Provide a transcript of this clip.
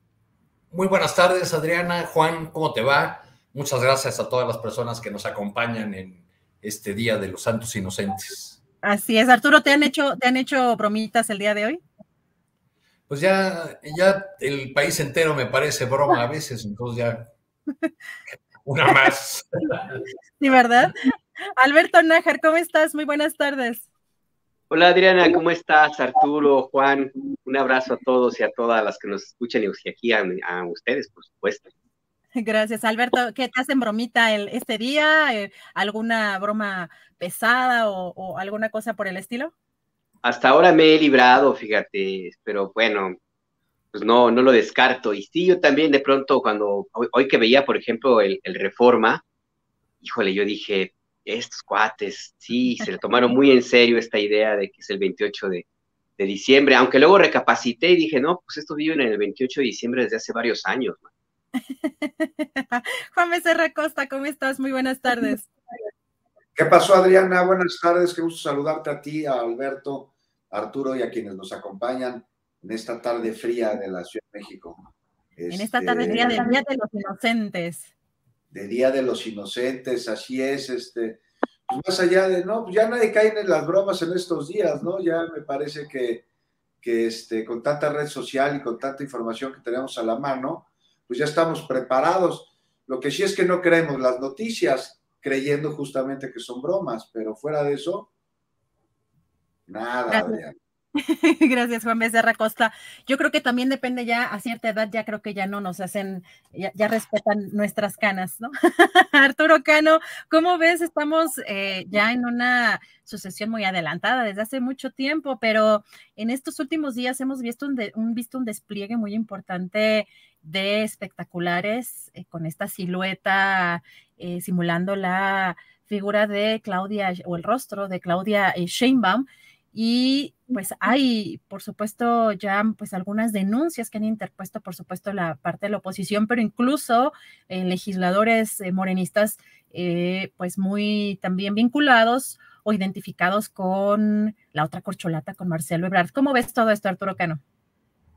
Muy buenas tardes, Adriana. Juan, ¿cómo te va? Muchas gracias a todas las personas que nos acompañan en este Día de los Santos Inocentes. Así es, Arturo, ¿te han hecho, te han hecho bromitas el día de hoy? Pues ya, ya el país entero me parece broma a veces, entonces ya una más. Sí, ¿verdad? Alberto Nájar, ¿cómo estás? Muy buenas tardes. Hola Adriana, ¿cómo estás? Arturo, Juan, un abrazo a todos y a todas las que nos escuchan y aquí a, ustedes, por supuesto. Gracias, Alberto. ¿Qué te hacen bromita el, este día? Eh, ¿Alguna broma pesada o, alguna cosa por el estilo? Hasta ahora me he librado, fíjate, pero bueno, pues no, no lo descarto. Y sí, yo también de pronto, cuando hoy, que veía, por ejemplo, el, el Reforma, híjole, yo dije, estos cuates, sí, se le tomaron muy en serio esta idea de que es el 28 de, diciembre, aunque luego recapacité y dije, no, pues estos viven en el 28 de diciembre desde hace varios años. Juan Becerra Costa, ¿cómo estás? Muy buenas tardes. ¿Qué pasó, Adriana? Buenas tardes, qué gusto saludarte a ti, a Alberto, a Arturo y a quienes nos acompañan en esta tarde fría de la Ciudad de México. En esta tarde fría del Día de los Inocentes de Día de los Inocentes, así es, este, más allá de, no, pues ya nadie cae en las bromas en estos días, ¿no? Ya me parece que, que este, con tanta red social y con tanta información que tenemos a la mano, pues ya estamos preparados. Lo que sí es que no creemos las noticias creyendo justamente que son bromas, pero fuera de eso, nada, Adrián. Gracias, Juan Becerra Costa. Yo creo que también depende ya, a cierta edad, ya creo que ya no nos hacen, ya, respetan nuestras canas, ¿no? Arturo Cano, ¿cómo ves? Estamos eh, ya en una sucesión muy adelantada desde hace mucho tiempo, pero en estos últimos días hemos visto un, despliegue muy importante de espectaculares eh, con esta silueta eh, simulando la figura de Claudia o el rostro de Claudia Sheinbaum y pues hay, por supuesto, ya pues algunas denuncias que han interpuesto, por supuesto, la parte de la oposición, pero incluso eh, legisladores eh, morenistas, eh, pues muy también vinculados o identificados con la otra corcholata, con Marcelo Ebrard. ¿Cómo ves todo esto, Arturo Cano?